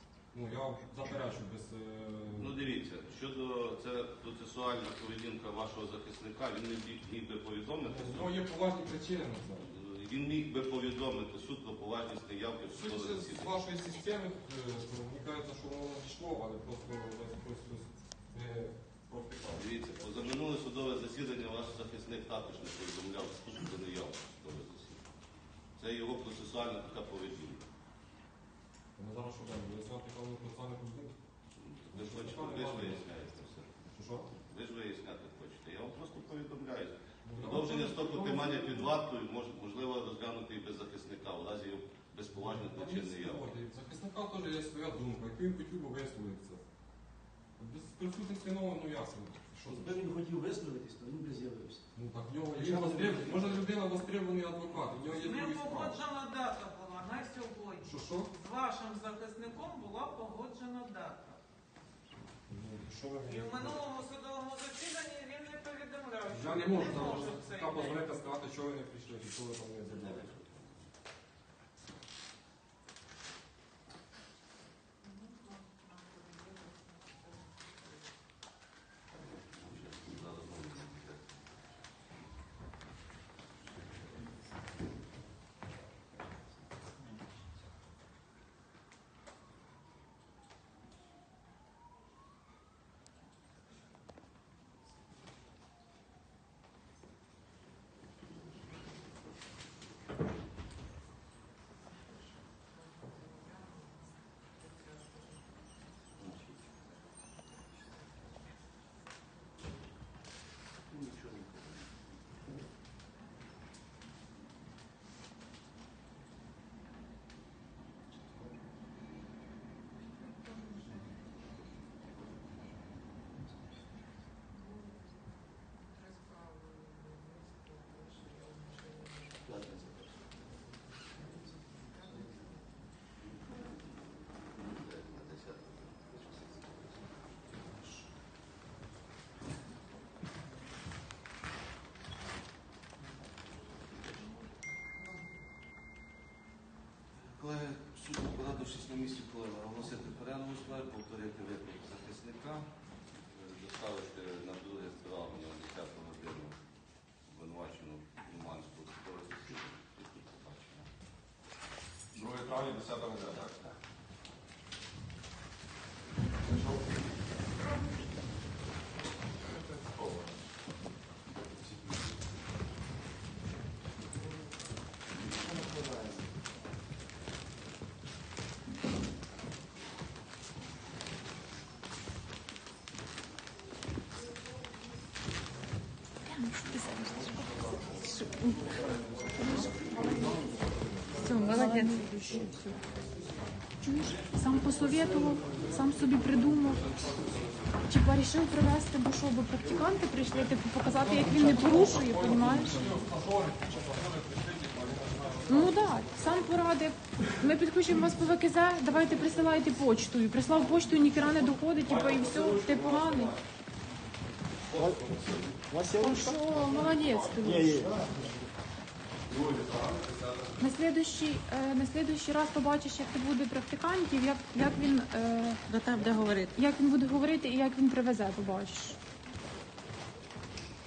ну я заперечую без. е, Ну дивіться, щодо це процесуальна поведінка вашого захисника, він не міг, міг би повідомити У суд. нього є поважні причини на це. Він міг би повідомити суд про поважність неявки в судове Судячи з засідання. вашої системи, е, мені кажеться, що воно надійшло, але просто хтось хтось не провтикав. Дивіться, позаминуле судове засідання ваш захисник також не повідомляв неявку в судове засідання. Це його процесуальна така поведінка. Ми зараз що будемо? Виясняти певну процесуальну поведінку? Ви ж хочете, ви ж виясняєте все. Що? Ви ж виясняти хочете. Я вам просто повідомляю. Ну, Продовження строку тримання під вартою мож, можливо розглянути і без захисника в разі його безповажних причин є неявки. Захисника теж є своя думка, яку він хотів би висловитися. Без присутності нового, ну як це? Що Якби це? він хотів висловитись, то він би з'явився. Ну так в нього є востребований, може людина востребований адвокат, у нього є Не другі справи. погоджена дата була на сьогодні. Що що? З вашим захисником була погоджена дата. Ну, що ви І мені? в минулому судовому засіданні він не повідомляв, що Я не можу зараз позвонити сказати, що ви не прийшли, що ви там не забрали. Зараз знову не буде. Ну, нічого не кажу. П'ятниця. На десятку. Колеги, суд порадившись на місці, впливу, оголосити перерву справі, повторити виклик захисника, е, доставити на друге травня на 10 годину обвинувачену Лиманську судове засідання. І тут побачимо. 2 травня, 10 година, так? Все, молодець. Сам посоветував, сам собі придумав. Типа рішив привезти, бо що, бо практиканти прийшли, типу, показати, як він не порушує, розумієш? Ну так, да, сам порадив. Ми підключимо вас по ВКЗ, давайте присилайте почтою. Прислав почтою, ніхіра не доходить, типу, і все, ти поганий. Он что, молодец, конечно. На следующий, е, на следующий раз побачиш, як тут буде практикантів, як, як він э, е, Бо там де говорити. як він буде говорити і як він привезе, побачиш.